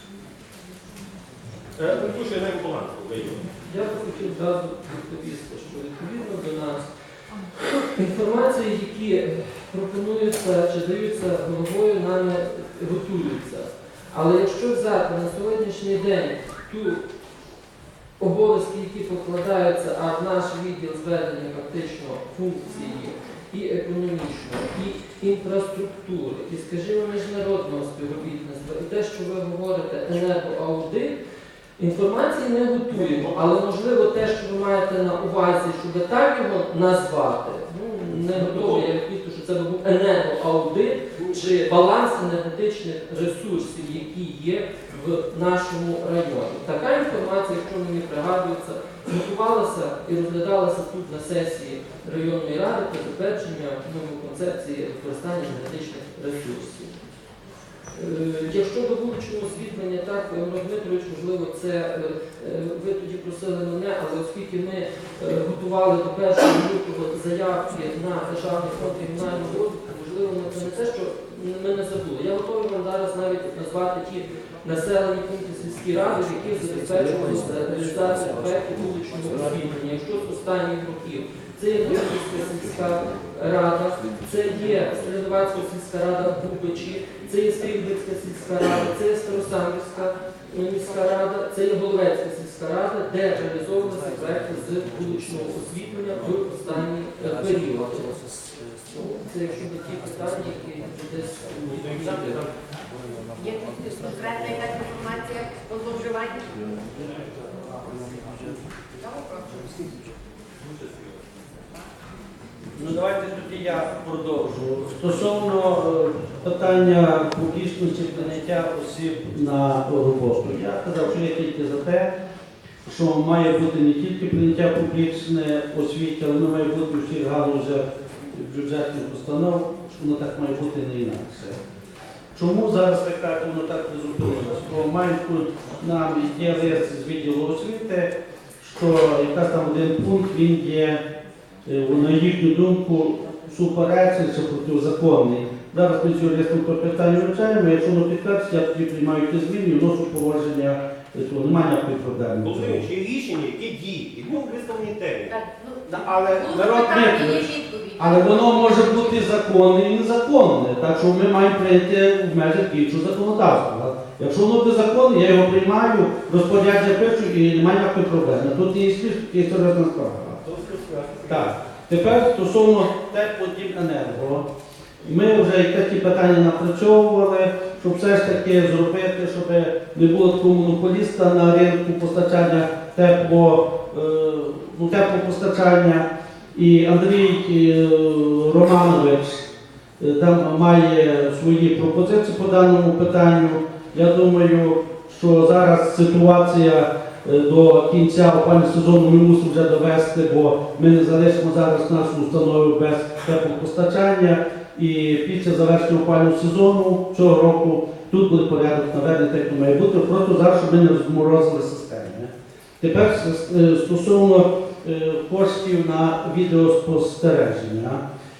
Е, Прошу енергобалансу України. Я хотів одразу відповісти, що відповідно до нас інформація, які пропонуються чи даються головою, нами готуються. Але якщо взяти на сьогоднішній день ту обов'язки, які покладаються, а в наш відділ зведення фактично функції і економічної, і інфраструктури, і, скажімо, міжнародного співробітництва, і те, що ви говорите, енергоаудит, Інформації не готуємо, але можливо те, що ви маєте на увазі, щоб так його назвати, ну не готові, я відповідаю, що це був енергоаудит чи баланс енергетичних ресурсів, які є в нашому районі. Така інформація, якщо мені пригадується, готувалася і розглядалася тут на сесії районної ради про затвердження нової концепції використання енергетичних ресурсів. Е, Якщо до вуличного освітлення, так, Ігор Дмитрович, можливо, це е, е, ви тоді просили мене, але оскільки ми готували до 1 лютого заявки на державний фонд регіонального розвитку, важливими, ну, не те, що ми не забули. Я готовий вам зараз навіть назвати ті населені пункти сільські ради, які забезпечували реалізацію проєктів вуличного освітлення, якщо з останніх років це є Дорогівська сільська рада, це є Середовацька сільська рада Бубичі, це є Стрільбицька сільська рада, це є Старосамівська міська рада, це є Головецька сільська рада, де реалізовувалися проекти з вуличного освітлення в останній е, період. Це якщо такі питання, які десь Є якась конкретна якась інформація по зловживанню? Ну давайте тоді я продовжу. Стосовно е, питання публічності прийняття осіб на роботу. Я казав, що я тільки за те, що має бути не тільки прийняття публічне освіти, але воно має бути у всіх галузях бюджетних установ, що воно так має бути не інакше. Чому зараз кажете, воно так не зупинилось? Бо мають нам є лист з відділу освіти, що якраз там один пункт він є на їхню думку, суперечний чи протизаконний. Зараз ми цю по питанню вивчаємо, якщо воно підтвердиться, я тоді приймаю ті зміни і вношу положення, е, то немає ніякої проблеми. Володимир, рішення, які дії, і був виставлений термін. Ну, Але ну, народ не але воно може бути законне і незаконне, так що ми маємо прийняти в межах діючого законодавства. Якщо воно беззаконне, я його приймаю, розпорядження пишу і немає ніякої проблеми. Тут є серйозна справа. Так, тепер стосовно теплодібенерго. Ми вже такі питання напрацьовували, щоб все ж таки зробити, щоб не було такого монополіста на ринку постачання тепло, е, ну, теплопостачання. І Андрій е, Романович е, там має свої пропозиції по даному питанню. Я думаю, що зараз ситуація до кінця опалювального сезону ми мусимо вже довести, бо ми не залишимо зараз нашу установу без теплопостачання. І після завершення опалювального сезону цього року тут буде порядок наведений, так має бути, просто зараз, щоб ми не розморозили системи. Тепер е, стосовно е, коштів на відеоспостереження.